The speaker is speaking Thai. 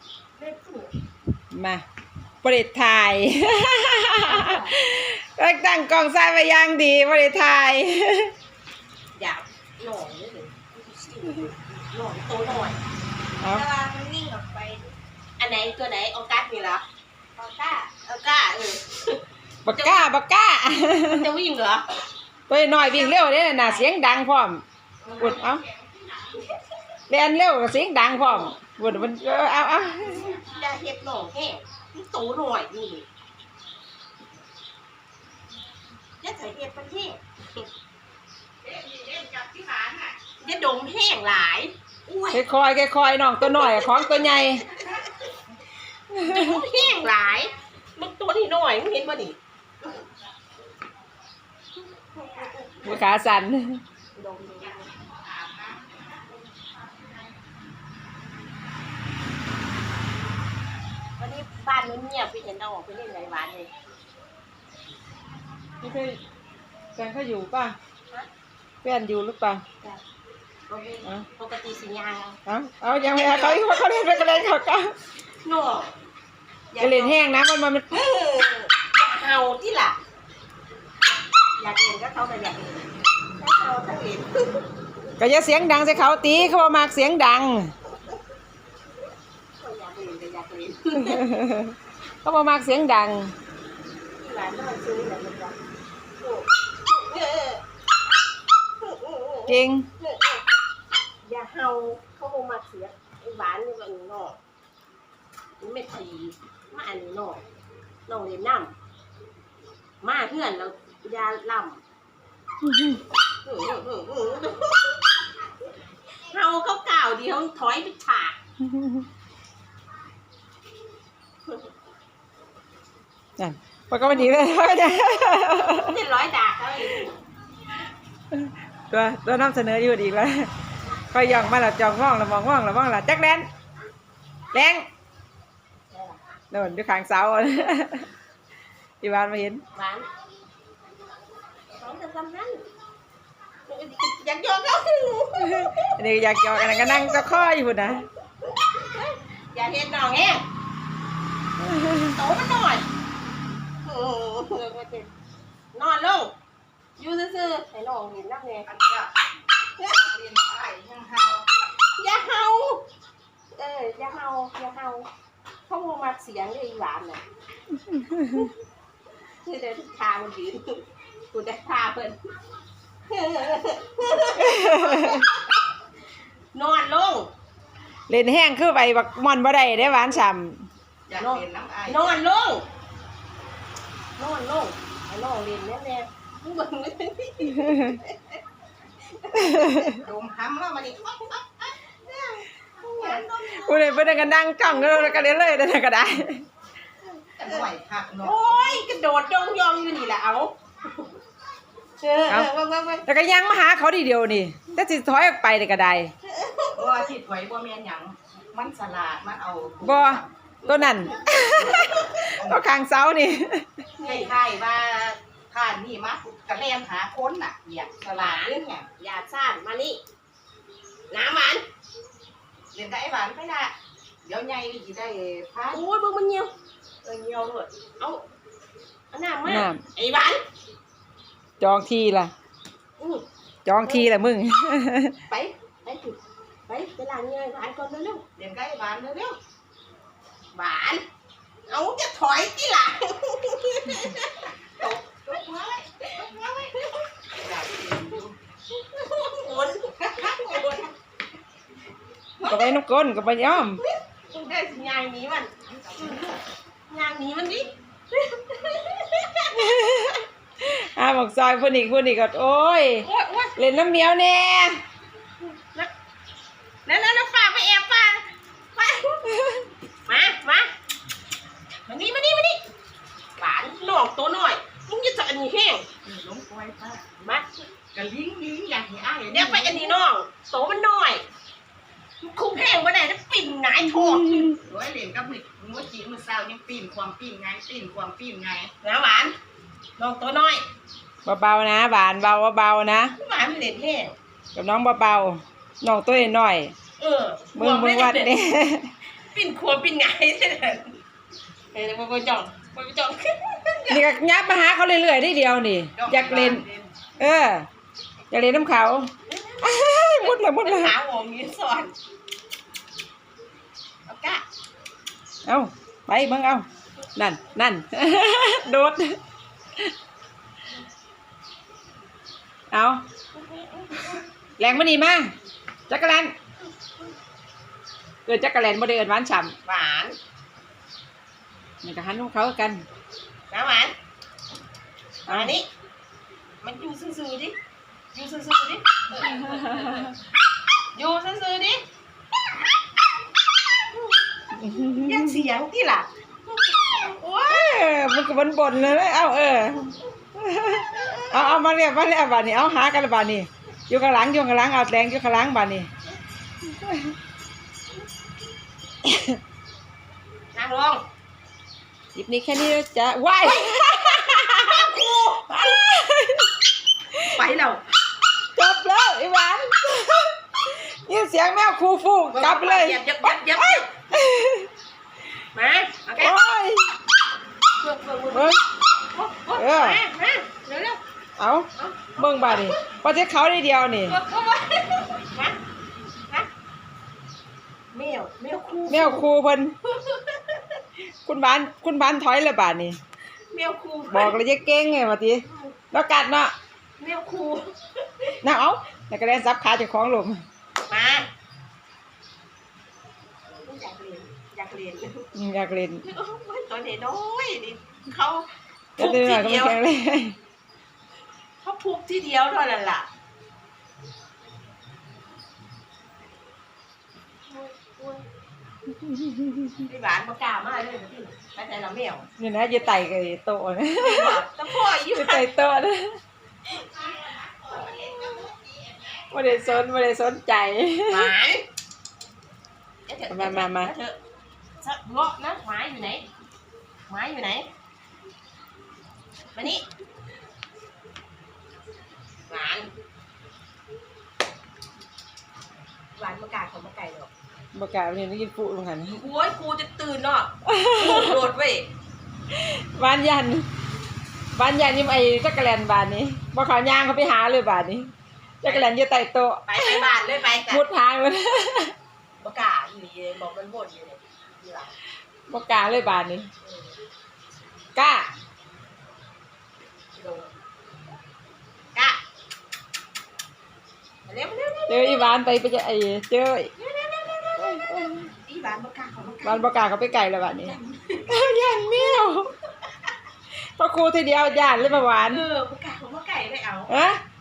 เล็บสุดมาบริถ่ายก็ตั้งกล้องซ้ายไว้อยางดีบริถ่ายอยากหน่อยนี่เลยหน่อยโตหน่อยเอาแต่ว่ามันวิ่งออกไป อันไหนตัวไหนออกัสนี่เหรอออก้าออก้าเออบักก้าบักก้ามันจะวิ่งเหรอตัวน้อยวิ่งเร็วเด้น่ะเสียงดังพร้อมบุดเอา เรียนเร็วก็เสียงดังพร้อมบุดมันเออเอาเอาจะเห็ดหน่อยแห้งมันโตหน่อยนี่จะใส่เห็ดมันแห้งจะดมแห้งหลายอุ้ยค่อยๆค่อยๆน้องตัวน้อยของตัวใหญ่ดมแห้งหลาย มันตัวนี่หน่อยมึงเห็นป่ะนี่มือขาสั่นดมดมวันนี้บ้านมัน เงียบพี่เห็นเอาออกไปเล่นไรหวานเลยไม่เคยแฟนเขาอยู่ป่ะแฟนอยู่หรือเปล่าปกติสิยางเอาเอายังไม่เอาเขาอีกว่าเขาเล่นไปกันเลยเขาก็โน่จะเล่นแห้งนะมันมันมันเอออย่าเห่าที่ล่ะอยากเล่นก็เขาแต่อยากเล่นถ้าเขาถ้าเล่นก็อย่าเสียงดังใส่เขาตีเขาบอกมากเสียงดังก็อยากเล่นก็อยากเล่น เขาบอกมากเสียงดังที่ร้านนอนซื้ออะไรมันจะโอ้เออเก่งอย่าเห่าเขาคงมาเสียไอ้หวานนี่มันนอกมันไม่ทีมาอันนี้นอกน้องเรียนน้ำมาเพื่อนเรายาล่ำเฮาเขากล่าวดียวถอยไปฉาก นั่นพอก็มาดีเลยเรียบร้อยด่าเขาอีกตัวตัวนำเสนออยู่อีกแล้วก็ย่องมาแล้วจองว่องแล้วมองว่องแล้วมองแล้วจักแลนแรงโน่นอยู่ข้างเสาที่บ้านมาเห็นหวานสองจะทำนั้นอยากโยนเขาอันนี้อยากหยอกอันนั้นก็นั่งตะข้ออยู่พุ่นนะอย่าเห็นน้องแง่ อ้โหนอนลงอยู่ซื่อๆให้น้องเห็นนักแน่อย่าเฮาเอออย่าเฮาอย่าเฮาเขาโมมาเสียงเลยอีหวานน่ะคือเดินทางมันยืนกูได้พาเพิ่นนอนลงเล่นแห้งคือไปบักมอนบ่ได้ได้หวานฉ่อยากเห็นน้ำอายนอนลง งไอ้น้องเรียนแน่แน่ๆมึงเบิ่งไม่ได้ดมห้ำแล้วมาดิำผู้ใดเพิ่นก็นั่งจ้องกันแล้วก็เล่นเลยนั่นก็ได้แต่หน่อยคักเนาะโอ้ยกระโดดยองยองอยู่นี่แหละเอาเออเออว่าว่าว่าแล้วก็ยังมาหาเขาทีเดียวนี่แต่สิถอยออกไปนี่ก็ได้เพราะว่าที่ถอยบ่แม่นหยังมันสลาดมันเอาบ่ตัวนั้นตัวข้างเสานี่ให้ทายว่า ผ่านนี่มากระแลมหาคนน่ะเหยียบสลาดเรื่องเนี่ยอย่าซ่านมานี่น้ำหวานเรียนกับไอ้หวานไปละเดี๋ยวใหญ่สิได้พาโอ้ยมึงมันเหี่ยวเออเหี่ยวเลยเอาเอาน้ำมาน้ไอ้หวานำจองทีล่ะ อือจองทีล่ะมึง ไปไปถึงไปไปล้างเงยหวานก่อนเร็วเรียนกับไอ้หวานเร็วๆหวานเอาจะถอยที่หลัง ๆตกตกมาไว้ตกมาไว้อยากเห็นอยู่ หมุนหมุน ก็ไปน้ำก้นก็ไปย่อมมึงได้สิยางหนี้มันยางหนี้มันดิอ่าบอกซอยพุ่นอีกพุ่นอีกก็โอ้ยโอ้ยโอ้ยเล่นน้ำเหนียวแน่แล้วแล้วแล้วฝากไปแอบฟังไปมามามานี่มานี่มานี่หวานหนอกตัวหน่อยมึงจะจับอันนี้แห้งนี่ล้มปล่อยป้ามา กะลิงลิงอยากเห็นอ้ายเดี๋ยวไปอันนี้น้องโตมันหน่อย คุ้มแห้งมาไหนจะปิ่นหงายท้องโอ้ยเรียนกับมึกมือจีมือเศร้ายังปีนความปีนไงปีนความปีนไงนะหวานน้องตัวน้อยเบาๆนะบานเบาเบาๆนะหวานมันเด็ดแห้งกับน้องเบาๆน้องตัวน้อยหเออมึงมึงวัดเนี่ยปิ่นขวบปิ่นไงเด้อเออบ่บ่จ่องบ่บ่จ่องนี่ก็ยับมาหาเขาเรื่อยๆได้เดียวนี่ อยากเล่น เอออยากเล่นน้ำเขา อ้ายมุดเลยมุดเลยหาหงยืนสอนเอากะเอาไปเบิ่งเอานั่นนั่นโดดเอาแรงมานี่มาจักรแลนเกิดจักรแลนบ่ได้เอิ้นหวานฉ่หวานำนี่ก็หันของเขากันน้ำหวานอันนี้มันอยู่ซื่อๆดิอ ยู่ซื่อๆดิอยู่ซื่อๆดิยังเสียงที่ล่ะโอ้เอยอมันก็บนบนๆเลยเอาเออเอาเอามาเรียบมาเรียบบาดนี้เอาหากันละบาดนี้อยู่ข้างหลังอยู่ข้างหลังเอาแรงอยู่ข้างหลังบาดนี้นั่งลงหยิบนี้แค่นี้แล้วจ้ะว้ายไปแล้ว จบแล้วไอ้หวานนี่ เสียงแมวคูฟูกลับเลยเหยียบเหยียบเหยียบเหยียบเหยียบมาโอเคโอ้ยเพื่อเพื่อเพื่อเบิ่งเออมามาเร็วเร็วเอาเบิ่งบาดนี้ประเทศเขาได้เดียวนี่เพื่อเพื่อมามามาแมวแมวคู่แมวคูเพิ่นคุณบ้านคุณบ้านถอยเลยบาดนี้แมวคู่บอกเลยจะเก่งไงมาทีแล้วกัดเนาะแมวคู่น่าเอาแล้วก็ได้ซับขาเจากของลม มาอยากเรียนอยากเรียนอืมอยากเล่นโอ้ยตัวเด็กน้อยนี่เขาจะพุกเดินหทีน่อยก็ไม่เดียวแข็งเลยเขาพุกทีเดียวเท่านั้นล่ะพี่หวานมากล้ามากเลยนะพี่ไปแต่ละแมวนี่นะจะไต่กับไอ้โตะนะแต่พ่ออยู่ จะไต่โตะนะ ไม่ได้สนไม่ได้สนใจ หมายเดี๋ยวเถอะมามามาเดี๋ยวเถอะสักเงาะนะหมายอยู่ไหน หมายอยู่ไหน มานี่หวาน หวานมากาของมะไก่หรอกบกล้าเรียนได้กินปุลงหันโอ้ยครูจะตื่นเนาะครูโดดเว้ยบ้านยันบ้านยันนี่ไอ้จักรแลนบานนี้บ่เขาย่างเขาไปหาเลยบานนี้ จักรแลนอยู่ใต้โต๊ะไปไปบ้านเลยไปกันมุดทางเลยมากาอยู่นี่เลยบอกมันบ่นอยู่เนี่ยนี่ล่ะบ่กล้าเลยบานนี้กล้าลงกะมาเร็วมาเร็วเจออีหวานไปไปเจอไอ้เจออีหวานมากาของมะไก่บ้านบ่กล้าเขาไปไกลแล้วบานนี้ ย่านแมวพระครูทีเดียวย่านเลยมาหวานเออมากาของมะไก่ไม่เอาเอะ